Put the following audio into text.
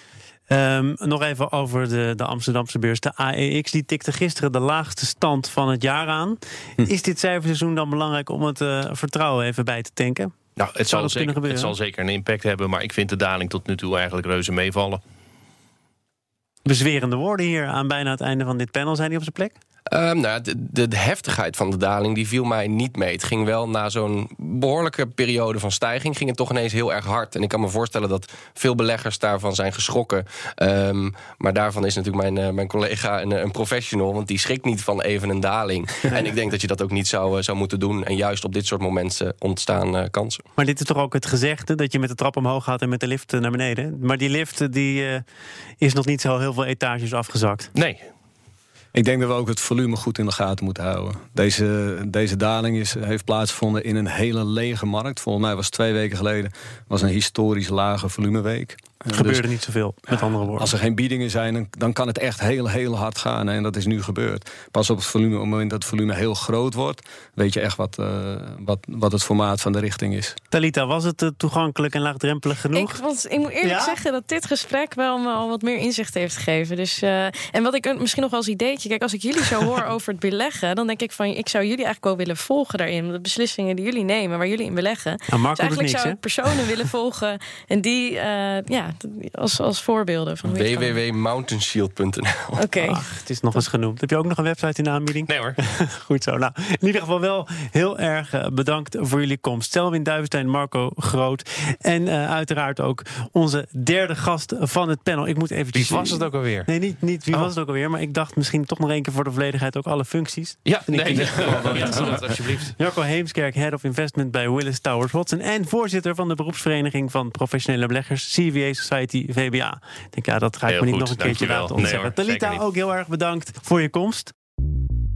Um, nog even over de, de Amsterdamse beurs. De AEX die tikte gisteren de laagste stand van het jaar aan. Hm. Is dit cijferseizoen dan belangrijk om het uh, vertrouwen even bij te tanken? Nou, het zal, zeker, het zal zeker een impact hebben, maar ik vind de daling tot nu toe eigenlijk reuze meevallen. Bezwerende woorden hier aan bijna het einde van dit panel. Zijn die op zijn plek? Ehm, nou, de, de, heftigheid van de daling die viel mij niet mee. Het ging wel na zo'n behoorlijke periode van stijging... ging het toch ineens heel erg hard. En ik kan me voorstellen dat veel beleggers daarvan zijn geschrokken. Ehm, maar daarvan is natuurlijk mijn, uh, mijn collega een, een, professional... want die schrikt niet van even een daling. en ik denk dat je dat ook niet zou, uh, zou moeten doen. En juist op dit soort momenten ontstaan uh, kansen. Maar dit is toch ook het gezegde... dat je met de trap omhoog gaat en met de lift naar beneden? Maar die lift die, is nog niet zo heel veel etages afgezakt. Nee, ik denk dat we ook het volume goed in de gaten moeten houden. Deze, deze daling is, heeft plaatsgevonden in een hele lege markt. Volgens mij was twee weken geleden was een historisch lage volumeweek. Er gebeurde dus, niet zoveel, met andere woorden. Als er geen biedingen zijn, dan, dan, kan het echt heel, heel hard gaan. En dat is nu gebeurd. Pas op het volume, op het moment dat het volume heel groot wordt... weet je echt wat, uh, wat, wat het formaat van de richting is. Talita, was het uh, toegankelijk en laagdrempelig genoeg? Ik, was, ik moet eerlijk zeggen dat dit gesprek wel me al wat meer inzicht heeft gegeven. Dus, uh, en wat ik misschien nog als ideetje... Kijk, als ik jullie zo hoor over het beleggen... dan denk ik van, ik zou jullie eigenlijk wel willen volgen daarin. De beslissingen die jullie nemen, waar jullie in beleggen. Nou, Marco dus eigenlijk niks, zou ik personen willen volgen... en die, ja, als, als voorbeelden. van www.mountainshield.nl Oké. Het is nog eens genoemd. Heb je ook nog een website in de aanbieding? Nee hoor. Goed zo. Nou, in ieder geval wel heel erg eh, bedankt voor jullie komst. Stelwin Duivenstein, Marco Groot. En uh, uiteraard ook onze derde gast van het panel. Ik moet eventjes... Wie was het ook alweer? Nee, niet, niet wie oh. was het ook alweer. Maar ik dacht misschien toch nog één keer voor de volledigheid ook alle functies. Ja, nee. nee. ja, alsjeblieft. Jacco Heemskerk, Head of Investment bij Willis Towers Watson. En voorzitter van de beroepsvereniging van professionele beleggers, CVA Society VBA. Ik denk, ja, dat ga ik me niet nog een keertje laten ontzeggen. Nee, Talita, ook heel erg bedankt voor je komst.